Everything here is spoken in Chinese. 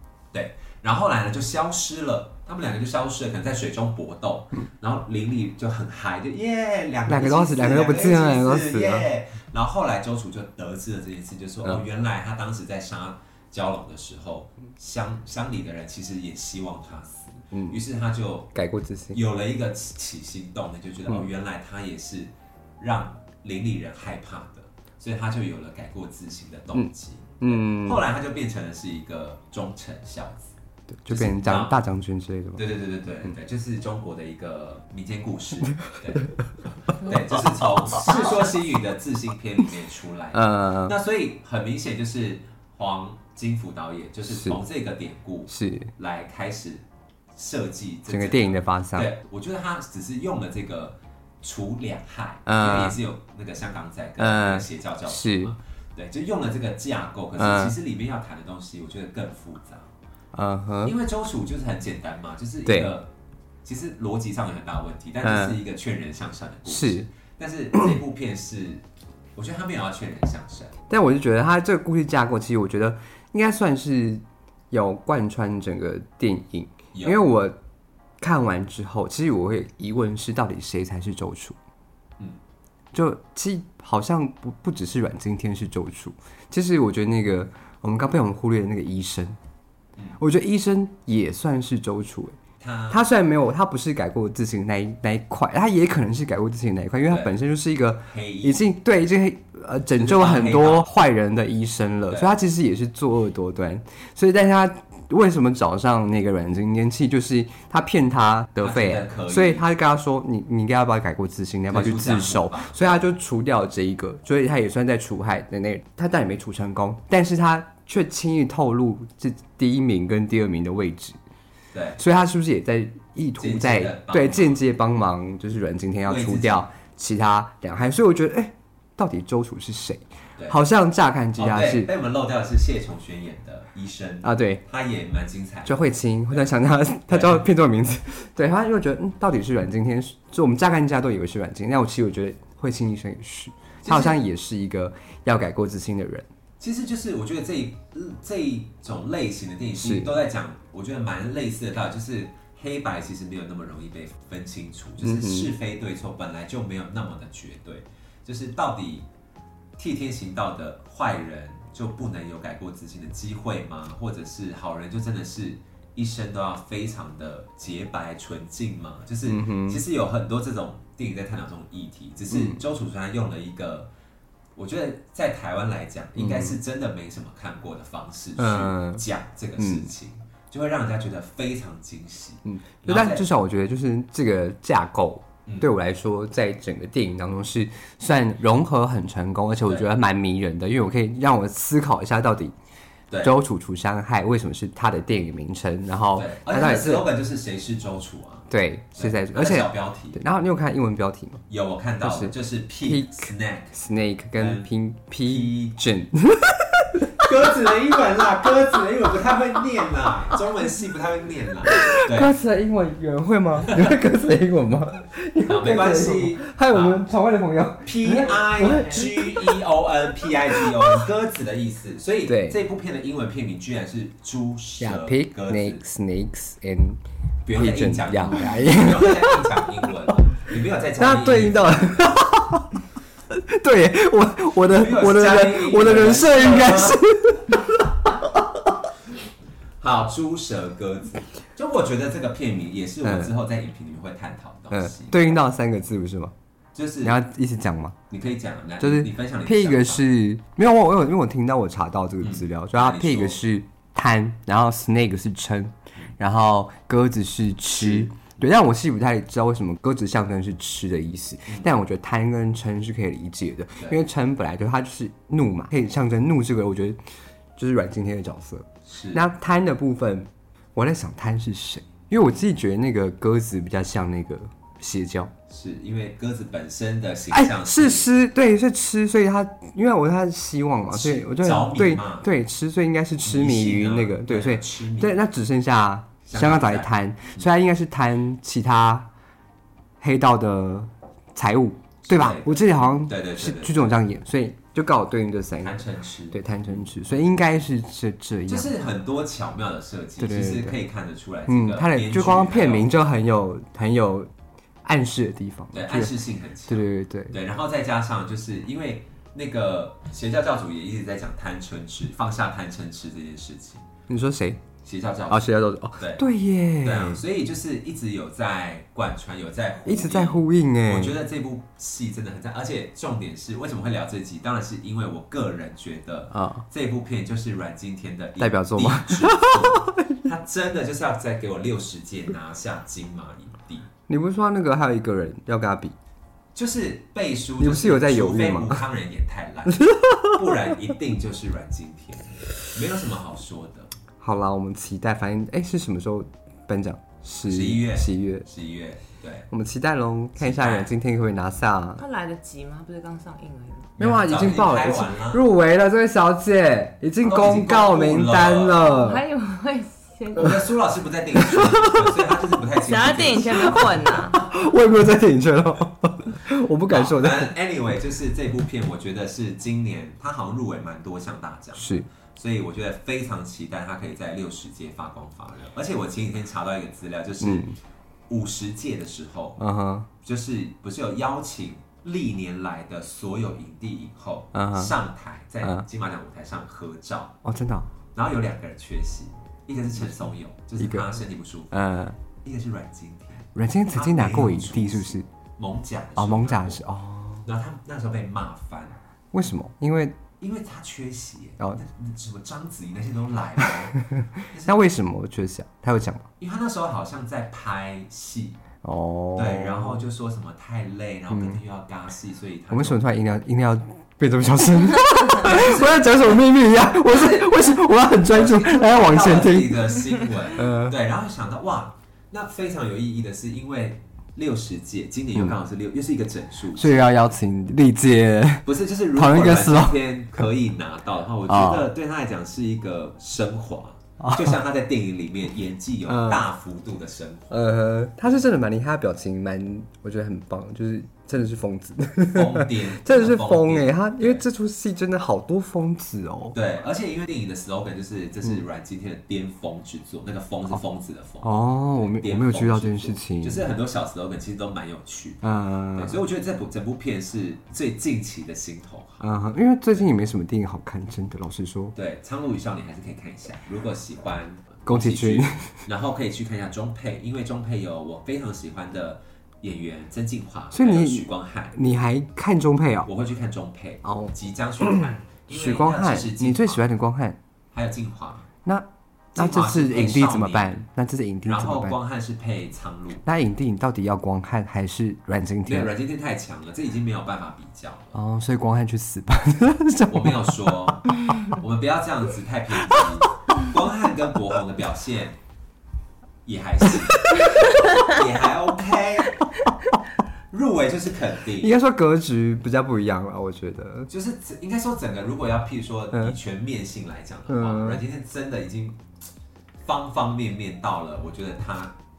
对，然后后来呢就消失了，他们两个就消失了，可能在水中搏斗。然后林里就很嗨，就耶，两个两个都死两两个都不见了两两个都死死了耶。然后后来周楚就得知了这件事，就说、嗯哦，原来他当时在杀蛟龙的时候，乡乡里的人其实也希望他死，嗯于是他就。改过自新。有了一个起起心动，你就觉得、嗯哦，原来他也是让邻里人害怕的，所以他就有了改过自新的动机。嗯，后来他就变成了是一个忠臣孝子。对就变成就是将大将军之类的吧。对对对对对嗯对，就是中国的一个民间故 事。对，对，就是从《世说新语》的自信篇里面出来的。呃，那所以很明显就是黄金福导演就是是从这个典故是来开始设计这整个电影的发散。对，我觉得他只是用了这个除两害，嗯因为也是有那个香港仔跟嗯那个邪教教主嘛，对，就用了这个架构，可是嗯其实里面要谈的东西，我觉得更复杂，嗯哼，因为周楚就是很简单嘛，就是一对个其实逻辑上有很大问题，但嗯只是一个劝人向善的故事，是。但是这部片是，我觉得他没有要劝人向善，但我就觉得它这个故事架构，其实我觉得应该算是有贯穿整个电影，因有为我看完之后，其实我会疑问是到底谁才是周楚。嗯就其实好像不不只是阮经天是周楚，其实我觉得那个我们刚被我们忽略的那个医生，嗯我觉得医生也算是周楚、欸他他虽然没有，他不是改过自新的那一那一块，他也可能是改过自新的那一块，因为他对本身就是一个黑衣已经对已经呃拯救很多坏人的医生了，对所以他其实也是作恶多端。所以，但是他为什么找上那个阮经天气，就是他骗他得肺他觉得可癌，以所以他就跟他说：“你你应该要不要改过自新？你要不要去退自首出江湖吧？”所以他就除掉这一个，所以他也算在除害的那他但也没除成功，但是他却轻易透露这第一名跟第二名的位置，对所以他是不是也在意间图接在地帮忙对间接帮忙，就是阮经天要为自除己掉其他两害？所以我觉得，哎、到底周楚是谁对？好像乍看之哦下对，是、被我们漏掉的是谢琼轩演的医生，啊，对，他也蛮精彩的。就慧清，我在想 他，他叫片中的名字，对，他就觉得，嗯，到底是阮经天是，就我们乍看之下都以为是阮经天，但我其实我觉得慧清医生也是，其实他好像也是一个要改过自新的人，其实就是我觉得这一呃这一种类型的电影其实是都在讲，我觉得蛮类似的道理，就是黑白其实没有那么容易被分清楚，就是嗯哼是非对错本来就没有那么的绝对，就是到底替天行道的坏人就不能有改过自新的机会吗？或者是好人就真的是一生都要非常的洁白纯净吗？就是嗯哼嗯其实有很多这种电影在探讨这种议题，只是周楚川用了一个。我觉得在台湾来讲，应该是真的没什么看过的方式去嗯讲这个事情，就会让人家觉得非常惊喜。嗯，然后再但至少我觉得就是这个架构。嗯对我来说，在整个电影当中是算融合很成功，而且我觉得蛮迷人的，因为我可以让我思考一下到底对周楚除伤害为什么是他的电影名称，然后对，而哦他且到它底的 slogan 就是是谁是周楚啊？对是在对，而且小标题对然后你有看英文标题吗有我看到就了，是就是屁 snack ？Snake 嗯跟 Pin Pigeon，鸽子的英文啦，鸽子的英文不太会念啦，中文系不太会念啦。对，歌词的英文有人会吗？你会歌词的英文吗？你会好 没关歌词的英文系吗。 还有我们场外的朋友， P I G E O N P I G E O N 鸽子的意思，所以对这部片的英文片名居然是猪蛇 Yeah, 鸽 pig, 子 snake, snakes and 不用再硬讲英 文， Yeah. 你不用再硬讲英文了，你不要再讲哎 那英语。对应到了，对我我的没有我的加人音我的人设应该 是好猪蛇鸽子，就我觉得这个片名也是我之后在影评里面会探讨的东嗯西，，对应到三个字不是吗？就是你要一起讲吗？你可以讲，来就是你分享你的 pig 想法是没有我我有因为我听到我查到这个资料，所以它那你说 pig 是贪，然后 snake 是嗔，然后鸽子是吃。对，但我是不太知道为什么鸽子象征是吃的意思，但我觉得贪跟嗔是可以理解的，因对为嗔本来就它就是怒嘛，可以象征怒这个，我觉得就是阮经天的角色。是那贪的部分，我在想贪是谁，因为我自己觉得那个鸽子比较像那个邪教，是因为鸽子本身的形哎，象是吃，对，是吃，所以他因为我他是希望嘛，所以吃我就着迷对嘛对吃，所以应该是痴迷于那迷个信啊对，所以痴迷对，那只剩下香香港港仔仔嗯贪，所以他应该是贪其他黑道的财务，对吧对？我记得好像对对对是对剧中有这样演，所以就刚好对应这三个贪，嗔痴，对贪嗔痴，所以应该是这这就样。是很多巧妙的设计，对对其实对对可以看得出来。嗯，他的就光光片名名，就很有很有暗示的地方，对就暗示性很强。对对对对，对，然后再加上就是因为那个邪教教主也一直在讲贪嗔痴，放下贪嗔痴这件事情。你说谁？邪教教啊，主，谁叫做哦，对对耶，对啊，所以就是一直有在贯穿，有在一直在。呼应哎我，觉得这部戏真的很赞，而且重点是为什么会聊这集？当然是因为我个人觉得啊，这部片就是阮经天的一代表作吗一之作？他真的就是要再给我六十届拿下金马影帝，你不是说那个还有一个人要跟他比？就是背书、就是，你不是有在犹豫吗除非吴康仁演太 烂，不然一定就是阮经天，没有什么好说的。好啦，我们期待，反正哎是什么时候颁奖？十11月十一月，十一月，对，我们期待喽，看一期下待人今天可不可以拿下。啊他来得及吗？不是刚上映而已吗。没有啊，已经报了，早已就已经经拍完了入围了，这位小姐已经公告名单我了。还以为会先我，们苏老师不在电影圈，所以他就是不太清楚这件事。想要电影圈的混呐、啊。我也没有在电影圈哦， 我不敢说 好的。反正 anyway，就是这部片，我觉得是今年他好像入围蛮多项大奖，是所以我觉得非常期待他可以在六十届发光发热。而且我前几天查到一个资料，就是嗯五十届的时候，嗯哼，就是不是有邀请历年来的所有影帝影后嗯哼上台，在嗯金马奖舞台上合照，哦，真的哦，然后有两个人缺席，一个是陈松勇，就是一个他身体不舒服，呃，一个是阮经天，阮经曾经拿过影帝，是不是？蒙甲的时候哦，蒙甲拿是过，哦，然后他那时候被骂翻。为什么？因为因为他缺席耶，然后那什么章子怡那些都来了，那为什么我缺席啊？他有讲吗？因为他那时候好像在拍戏，哦，嗯对，然后就说什么太累，然后隔天又要搭戏，所以他我们为什么突然音量音量变这么小 声？我要讲什么秘密一样？我是我是我要很专 注，还要往前自己听。的新闻，呃，对，然后想到哇，那非常有意义的是，因为六十届今年又刚好是六，又是一个整数，嗯所以要邀请历届不是就是如果讨论一个啊阮思经路天可以拿到的话，我觉得对他来讲是一个升华。就像他在电影里面演技有啊嗯大幅度的升呃，他是真的蛮厉害，他的表情蛮，我觉得很棒，就是真的是疯子， 疯癫，真的是疯哎、癫他因为这出戏真的好多疯子哦。对，而且因为电影的 slogan 就是这是阮经天的巅峰之作，那个“疯”是疯子的“疯”，嗯哦，我没巅我峰没有注意到之这件作事情，就是很多小 slogan 其实都蛮有趣的。嗯对，所以我觉得这部整部片是最近期的心头好。嗯，因为最近也没什么电影好看，真的，老实说，对，《苍鹭与少年》还是可以看一下，如果喜欢宫崎骏，然后可以去看一下钟佩，因为钟佩有我非常喜欢的演员曾敬华，所以你还有许光汉，你还看钟佩哦？我会去看钟佩，哦即将去看。因为许光要汉支持，敬你最华喜欢的光汉，还有敬华，那那金这马次是影帝配怎少么年办？那这次影帝然怎么后办？光汉是配苍鹭。那影帝你到底要光汉还是阮经没有，天？阮经天太强了，这已经没有办法比较了。哦，所以光汉去 死吧！我没有 说，我们不要这样子太偏激。光汉跟博宏的表现也还 行，也还 OK，入围就是肯应定，该说格局比较不一样了，我觉得。就是整应该说整个如果要譬如说嗯以全面性来讲的话，嗯阮经天真的已经方方面面到了，我觉得他